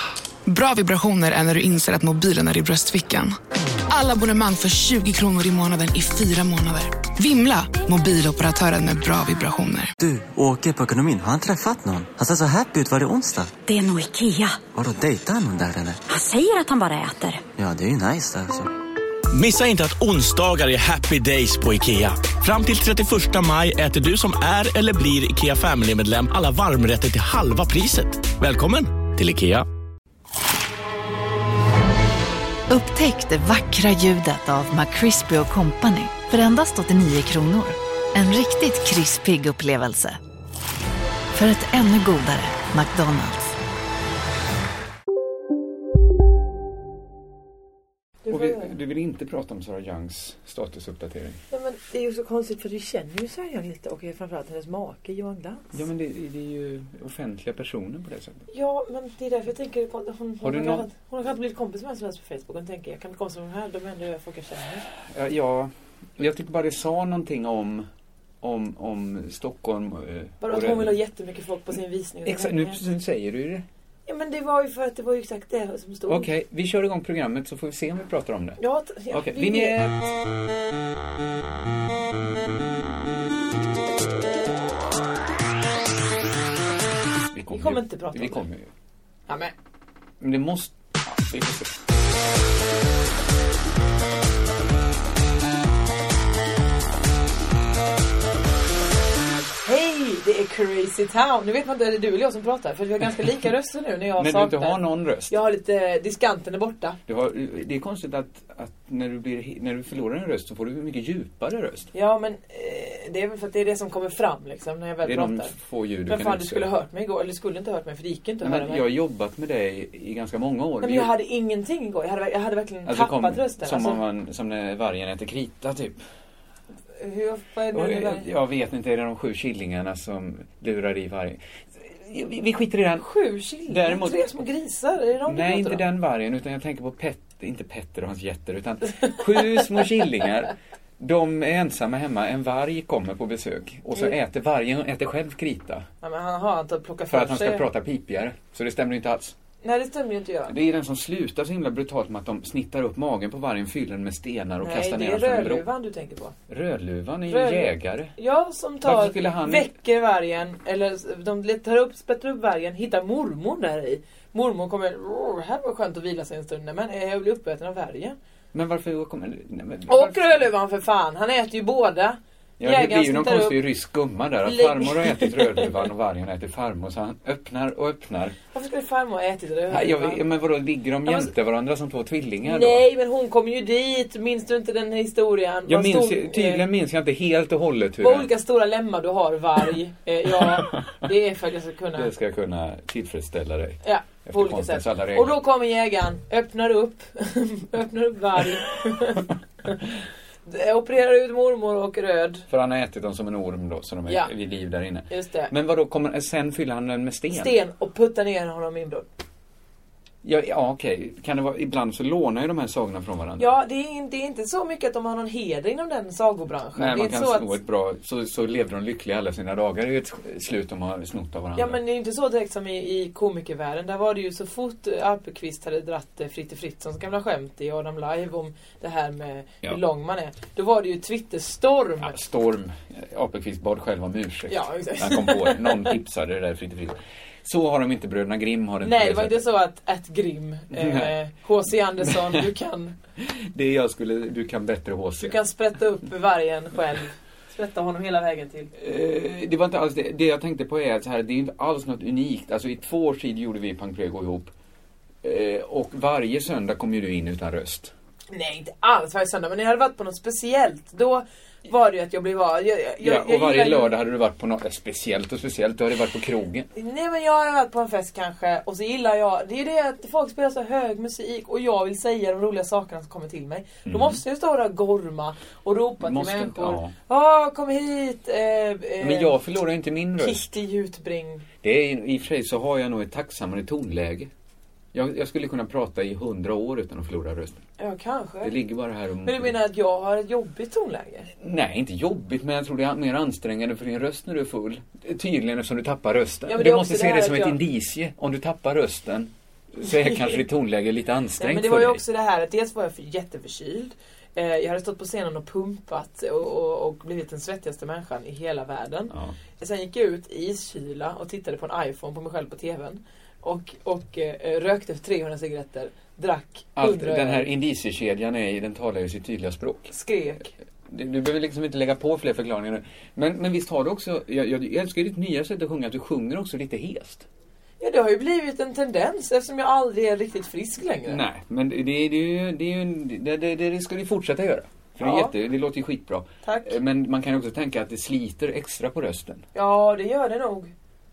Bra vibrationer är när du inser att mobilen är i bröstfickan. Alla abonnemang för 20 kronor i månaden i fyra månader. Vimla! Mobiloperatören med bra vibrationer. Du, åker på ekonomin. Har han träffat någon? Han ser så happy ut. Var det onsdag? Det är nog Ikea. Har du dejtat någon där eller? Han säger att han bara äter. Ja, det är ju nice där alltså. Missa inte att onsdagar är happy days på IKEA. Fram till 31 maj äter du som är eller blir IKEA Family-medlem alla varmrätter till halva priset. Välkommen till IKEA. Upptäck det vackra ljudet av McCrispy Company för endast 89 kronor. En riktigt krispig upplevelse. För ett ännu godare McDonalds. Och vi, du vill inte prata om Sara Youngs statusuppdatering? Nej, men det är ju så konstigt för vi känner ju Sarah Young lite och framförallt hennes make Johan Glans. Ja, men det, det är ju offentliga personer på det sättet. Ja, men det är därför jag tänker att hon, hon, Har hon, du har någon- kanske- hon har kanske blivit kompis med vem som helst på Facebook. Hon tänker jag kan bli kompis med de här, de är ändå folk jag känner. Ja, ja, jag tyckte bara det sa någonting om, om, om Stockholm. eh, Bara och att det- hon vill ha Mm. jättemycket folk på sin visning. och sin Exakt, nu hängning. precis säger du det. Ja men det var ju för att det var ju exakt det som stod. Okej, vi kör igång programmet så får vi se om vi pratar om det. Ja, t- ja, Okej, det är ju det. linje Vi Vi kommer inte prata om Vi det. kommer ju. Ja, men. Men det måste... ja, Vi får se. Hej, det är Crazy Town. Nu vet man inte, är det du eller jag som pratar? För vi har ganska lika röster nu när jag När du inte saknar. har någon röst. Jag har lite, diskanten är borta. Du har, det är konstigt att, att när, du blir, när du förlorar en röst så får du en mycket djupare röst. Ja men eh, det är väl för att det är det som kommer fram liksom när jag väl Det är pratar. de få ljud du men kan fan du utse. skulle ha hört mig igår, eller du skulle inte ha hört mig för det gick inte att Nej, höra men mig. jag har jobbat med dig i ganska många år. Nej, men Vi- jag hade ingenting igår, jag hade, jag hade verkligen alltså, tappat kom, rösten. Som, Alltså, om man, som när vargen äter krita typ. hur, vad är det Och, nu? jag, jag vet inte, är det de sju killingarna som lurar i vargen? Vi, vi skiter i den. Sju killar, Däremot- tre små grisar, är det de Nej, inte den. den vargen, utan jag tänker på Petter, inte Petter och hans getter, utan sju små killingar. De är ensamma hemma, en varg kommer på besök och Mm. så äter vargen, och äter själv krita. Nej, men han har inte plockat För för, att han ska sig. prata pipigare. Så det stämmer ju inte alls. Nej det stämmer ju inte jag. Det är den som slutar så himla brutalt med att de snittar upp magen på vargen, fyller den med stenar och Nej kastar det ner är den från en bro. Rödluvan du tänker på. Rödluvan är ju Röd- jägare. Ja som Varför tar, skulle han- väcker vargen, eller de tar upp, spettar upp vargen, hittar mormor där i. Mormor kommer, "Åh, här var skönt att vila sig en stund, Nej, men eh, jag blir uppäten av vargen. Men varför kommer... Nej, men, Och Rödluvan för fan, han äter ju båda. Ja, det blir ju Jägaren någon snittar konstig rysk gumma där. Att Lägg- farmor har ätit rödluvan och vargen har ätit farmor. Så han öppnar och öppnar. Varför skulle farmor ha ätit Rödluvan? Nej, jag, men vadå, ligger de Ja, men- jämte varandra som två tvillingar då? Nej men hon kom ju dit, minns du inte den historien? Jag Vad minns, stod, ju- tydligen eh, minns jag inte helt och hållet hur Vad den, olika stora lemmar du har varg. Eh, ja, det är för att jag ska kunna. det ska kunna tillfredsställa dig. Ja, Efter på olika konstens sätt. alla regler. Och då kommer jägaren, öppnar upp, öppnar upp varg. Opererar ut mormor och röd. För han har ätit dem som en orm då, så de är Ja. vid liv där inne. Just det. Men vadå, kommer, sen fyller han den med sten? Sten och puttar ner honom i en brunn. Ja, ja okej. Kan det vara, ibland så lånar ju de här sagorna från varandra. Ja, det är, in- det är inte så mycket att de har någon heder inom den sagobranschen. Nej, det är man inte kan så sno ett bra... Så, så levde de lyckliga alla sina dagar. Det är ju ett s- slut de har snott av varandra. Ja men det är inte så direkt som i, i komikervärlden. Där var det ju så fort eh, Alpqvist hade dratt eh, Fritte Fritzons gamla skämt i Adam Live om det här med Ja. hur lång man är. Då var det ju Twitterstorm. Ja, Storm, eh, Apelqvist bad själv om ursäkt. Ja, exakt. Han kom på det. Någon tipsade det där Fritte Fritte. Så har de inte Bröderna Grimm. Har det Nej, det inte var på inte sättet. så att At Grimm, eh, Nej. H.C. Andersson, du kan, Det jag skulle... Du kan bättre HC. du kan sprätta upp vargen själv. Sprätta honom hela vägen till. Eh, det var inte alls det. Det jag tänkte på är att så här, det är inte alls något unikt. Alltså i två års tid gjorde vi Pang Prego ihop. Eh, och varje söndag kom ju du in utan röst. Nej, inte alls varje söndag. Men när jag hade varit på något speciellt, då var det ju att jag blev av. Jag, jag, jag, ja, jag och varje gillar ju- lördag hade du varit på något eh, speciellt och speciellt. Du hade varit på krogen. Nej men jag har varit på en fest kanske och så gillar jag, det är det att folk spelar så hög musik och jag vill säga de roliga sakerna som kommer till mig. Då måste jag stå där och gorma och ropa till Mm. Måste, människor. ja. Ja, kom hit! Eh, eh, Men jag förlorar ju inte min röst. Kirsti Jutbring. Det är, I och för sig så har jag nog ett tacksammare tonläge. Jag, jag skulle kunna prata i hundra år utan att förlora rösten. Ja, kanske. Det ligger bara här och... Men du menar att jag har ett jobbigt tonläge? Nej, inte jobbigt, men jag tror det är mer ansträngande för din röst när du är full. Tydligen eftersom du tappar rösten. Ja, men det du är måste också se det det här som att ett jag- indicie. Om du tappar rösten så är kanske ditt tonläge lite Nej, ansträngt men det för var ju dig. också det här att dels var jag för jätteförkyld. Eh, Jag hade stått på scenen och pumpat och, och, och blivit den svettigaste människan i hela världen. Ja. Sen gick jag ut i kyla och tittade på en iPhone på mig själv på TVn. Och, och eh, rökte 300 cigaretter, drack 100 Allt, den här öl, indiciekedjan är, i- den talar ju sitt tydliga språk. skrek. Du, du behöver liksom inte lägga på fler förklaringar nu. Men, men visst har du också, jag, jag, jag älskar ju ditt nya sätt att sjunga, att du sjunger också lite hest. Ja, det har ju blivit en tendens eftersom jag aldrig är riktigt frisk längre. Nej, men det, det, det, är ju- det, är ju en- det, det, det ska du fortsätta göra. För det, är Ja. jätte, det låter ju skitbra. Tack. Eh, Men man kan ju också tänka att det sliter extra på rösten. Ja, det gör det nog.